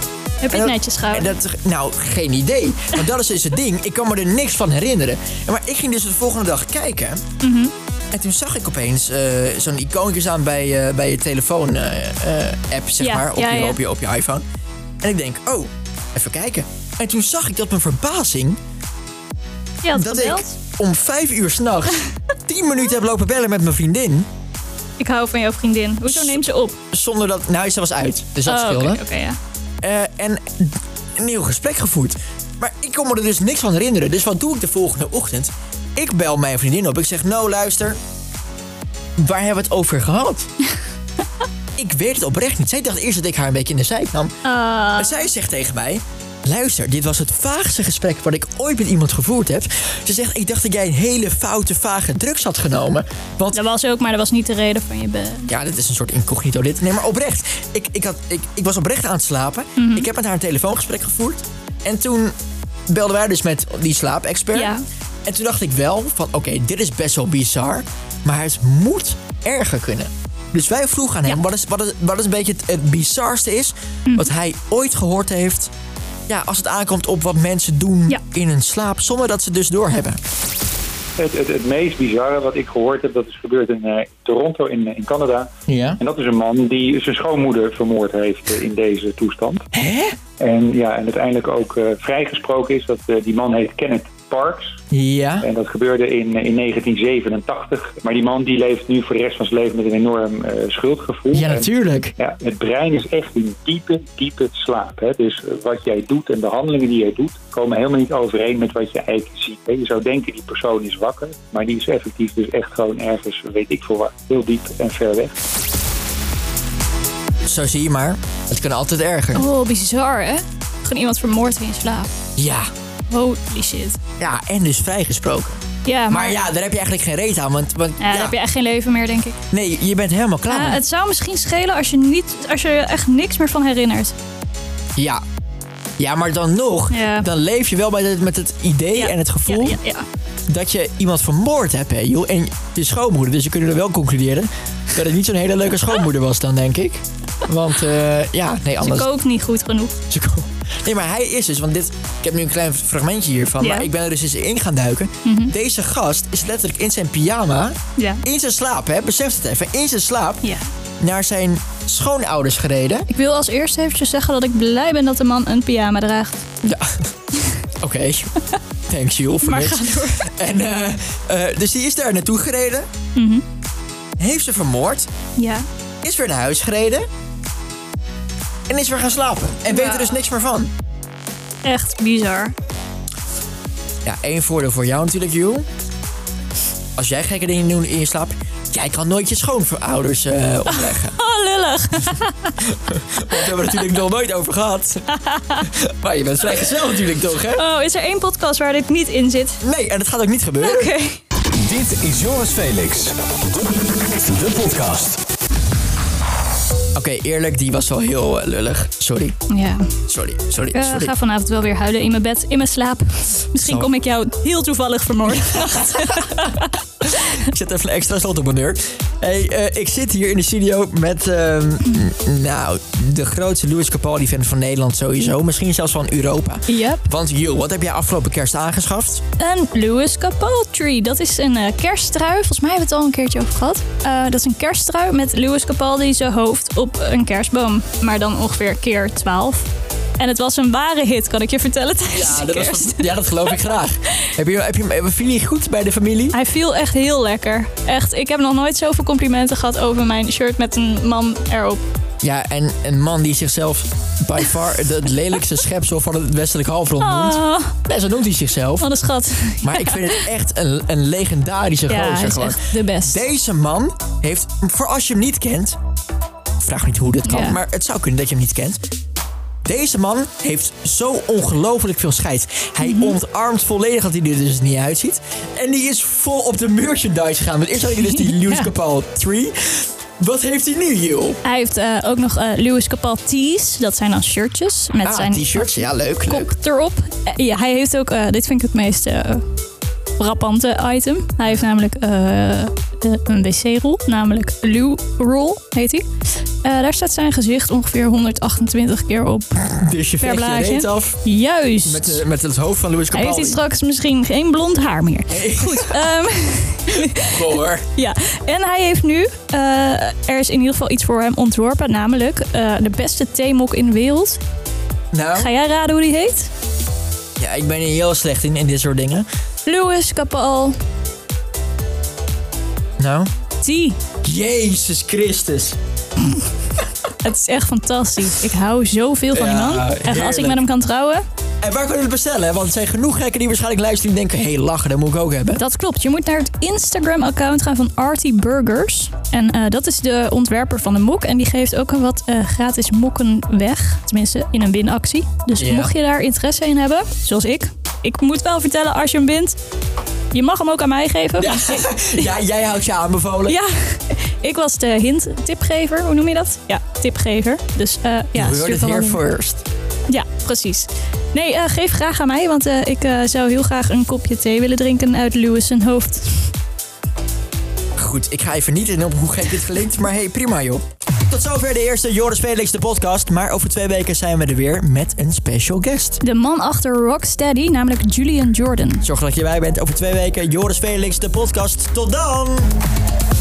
Heb je het netjes En gehouden? dat, nou, geen idee. Want dat is dus het ding. Ik kan me er niks van herinneren. En Maar ik ging dus de volgende dag kijken. Mhm. En toen zag ik opeens eh, zo'n icoontje staan bij, eh, bij je telefoon-app, zeg Ja, maar. Op, ja, je, ja. Op, je, op je iPhone. En ik denk, oh, even kijken. En toen zag ik tot mijn verbazing Je had dat gebeld. ik om vijf uur s'nachts tien minuten heb lopen bellen met mijn vriendin. Ik hou van jouw vriendin. Hoezo neemt ze op? Zonder dat... Nou, ze was uit. Dus dat Oh, scheelde. Oké, oké, ja. Eh, en een nieuw gesprek gevoerd. Maar ik kon me er dus niks van herinneren. Dus wat doe ik de volgende ochtend? Ik bel mijn vriendin op. Ik zeg, nou luister, waar hebben we het over gehad? ik weet het oprecht niet. Zij dacht eerst dat ik haar een beetje in de zijk nam. En zij zegt tegen mij, luister, dit was het vaagste gesprek wat ik ooit met iemand gevoerd heb. Ze zegt, ik dacht dat jij een hele foute, vage drugs had genomen. Want Dat was ook, maar dat was niet de reden van je bed. ja, dit is een soort incognito dit. Nee, maar oprecht. Ik, ik, had, ik, ik was oprecht aan het slapen. Mhm. Ik heb met haar een telefoongesprek gevoerd. En toen belden wij dus met die slaapexpert. Ja. En toen dacht ik wel van, oké, dit is best wel bizar. Maar het moet erger kunnen. Dus wij vroegen aan hem Ja. Mhm. wat, is, wat, is, wat is een beetje het, het bizarste is... wat hij ooit gehoord heeft... Ja, als het aankomt op wat mensen doen Ja. in hun slaap... zonder dat ze het dus doorhebben. Het, het, het meest bizarre wat ik gehoord heb, dat is gebeurd in eh, Toronto in, eh, in Canada. Ja. En dat is een man die zijn schoonmoeder vermoord heeft eh, in deze toestand. Hè? En, ja, en uiteindelijk ook eh, vrijgesproken is. Dat, eh, die man heet Kenneth Parks. Ja. En dat gebeurde in, eh, in 1987. Maar die man die leeft nu voor de rest van zijn leven met een enorm eh, schuldgevoel. Ja, En, natuurlijk. ja, het brein is echt in diepe, diepe slaap. Hè? Dus eh, wat jij doet en de handelingen die jij doet, komen helemaal niet overeen met wat je eigenlijk ziet. Hè? Je zou denken die persoon is wakker, maar die is effectief dus echt gewoon ergens, weet ik veel waar, heel diep en ver weg. Zo zie je maar. Het kan altijd erger. Oh, bizar, hè? Gewoon iemand vermoord in je slaap. Ja. Holy shit. Ja, en dus vrijgesproken. Ja, maar, Maar ja, daar heb je eigenlijk geen reet aan. Want, want Ja, ja, dan heb je echt geen leven meer, denk ik. nee, je bent helemaal klaar. Ah, het zou misschien schelen als je, niet, als je er echt niks meer van herinnert. Ja. Ja, maar dan nog, Ja. dan leef je wel met het, met het idee Ja, en het gevoel Ja, ja, ja. dat je iemand vermoord hebt, hè, joh. En je schoonmoeder, dus we kunnen er wel concluderen dat het niet zo'n hele leuke schoonmoeder was dan, denk ik. Want, eh, ja, nee, Ze anders... kookt niet goed genoeg. Ze ko- Nee, maar hij is dus, want dit, ik heb nu een klein fragmentje hiervan, Ja. Mhm. maar ik ben er dus eens in gaan duiken. Deze gast is letterlijk in zijn pyjama, Ja. in zijn slaap, hè, besef het even, in zijn slaap Ja. naar zijn schoonouders gereden. Ik wil als eerst eventjes zeggen dat ik blij ben dat de man een pyjama draagt. Ja. Oké. Thanks, Jules, voor Maar niks. ga door. En, eh, eh, dus die is daar naartoe gereden. Mhm. Heeft ze vermoord. Ja. Is weer naar huis gereden. En is weer gaan slapen. En weet er Wauw. dus niks meer van. Echt bizar. Ja, één voordeel voor jou natuurlijk, Jules. Als jij gekke dingen doet in je slaap... Jij kan nooit je schoonouders eh opleggen. Oh, lullig. Daar hebben we natuurlijk nog nooit over gehad. maar je bent vrijgezel natuurlijk toch, hè? Oh, is er één podcast waar dit niet in zit? Nee, en dat gaat ook niet gebeuren. Oké. Dit is Joris Felix. De podcast. Oké, eerlijk, die was wel heel eh, lullig. Sorry, Ja. sorry, sorry, Ik eh, sorry. ga vanavond wel weer huilen in mijn bed, in mijn slaap. Misschien Zo. kom ik jou heel toevallig vermoord. Ik zet even een extra slot op mijn deur. Hey, eh, ik zit hier in de studio met, ehm, n- nou, de grootste Louis Capaldi-fan van Nederland sowieso. Misschien zelfs van Europa. Yep. Want, joh, wat heb jij afgelopen kerst aangeschaft? Een Louis Capaldi. Dat is een eh, kersttrui. Volgens mij hebben we het al een keertje over gehad. Eh, dat is een kersttrui met Louis Capaldi zijn hoofd op een kerstboom. Maar dan ongeveer keer 12. En het was een ware hit, kan ik je vertellen tijdens de kerst. ja, dat geloof ik graag. Heb je, heb je, heb je- viel je goed bij de familie? Hij viel echt heel lekker. Echt, ik heb nog nooit zoveel complimenten gehad over mijn shirt met een man erop. Ja, en een man die zichzelf by far het lelijkste schepsel van het westelijk halfrond noemt. Oh, Nee, zo noemt hij zichzelf. wat een schat. Maar ik vind het echt een, een legendarische ja, hij gozer is gewoon. echt de best. Deze man heeft, voor als je hem niet kent... Vraag niet hoe dit kan, Ja. maar het zou kunnen dat je hem niet kent. Deze man heeft zo ongelooflijk veel scheid. Hij Mhm. ontarmt volledig dat hij er dus niet uitziet. En die is vol op de merchandise gegaan. Want eerst had hij dus die Lewis Ja. Capaldi 3. Wat heeft hij nu, joh? Hij heeft eh, ook nog eh, Lewis Capal tees. Dat zijn dan shirtjes met Ah, zijn t-shirts. Ja, leuk, leuk. kop erop. Eh, ja, hij heeft ook, eh, dit vind ik het meest eh, frappante item. Hij heeft namelijk eh, eh, een wc-rol, namelijk Lou Roll heet hij. Eh, daar staat zijn gezicht ongeveer 128 keer op. Dus je veegt je blaadje. reet af Juist. met, eh, met het hoofd van Lewis hij heeft Capaldi. hij straks misschien geen blond haar meer. Goed. ehm, Hoor. ja, en hij heeft nu, eh, er is in ieder geval iets voor hem ontworpen, namelijk eh, de beste theemok in de wereld. Nou, Ga jij raden hoe die heet? ja, ik ben hier heel slecht in, in dit soort dingen. Lewis Capal Nou, Tea. Jezus Christus. Het is echt fantastisch. Ik hou zoveel van die Ja, man. Echt, als ik heerlijk. met hem kan trouwen, En waar kunnen we het bestellen? Want er zijn genoeg gekken die waarschijnlijk luisteren en denken... hé, hey, lachen, dat moet ik ook hebben. dat klopt. Je moet naar het Instagram-account gaan van Artie Burgers. En eh, dat is de ontwerper van de mok. En die geeft ook een wat eh, gratis mokken weg. Tenminste, in een winactie. Dus Ja. mocht je daar interesse in hebben, zoals ik. Ik moet wel vertellen, als je hem wint, je mag hem ook aan mij geven. Ja, ja jij houdt je aanbevolen. Ja, ik was de hint tipgever. Hoe noem je dat? Ja, tipgever. Dus eh ja, We heard stuur it van here allen- first. Ja, precies. Nee, eh, geef graag aan mij, want eh, ik eh, zou heel graag een kopje thee willen drinken uit Lewis' zijn hoofd. Goed, ik ga even niet in op hoe gek dit klinkt, maar hey, prima joh. Tot zover de eerste Joris Felix de podcast. Maar over twee weken zijn we er weer met een special guest. De man achter Rocksteady, namelijk Julian Jordan. Zorg dat je bij bent over twee weken. Joris Felix de podcast. Tot dan!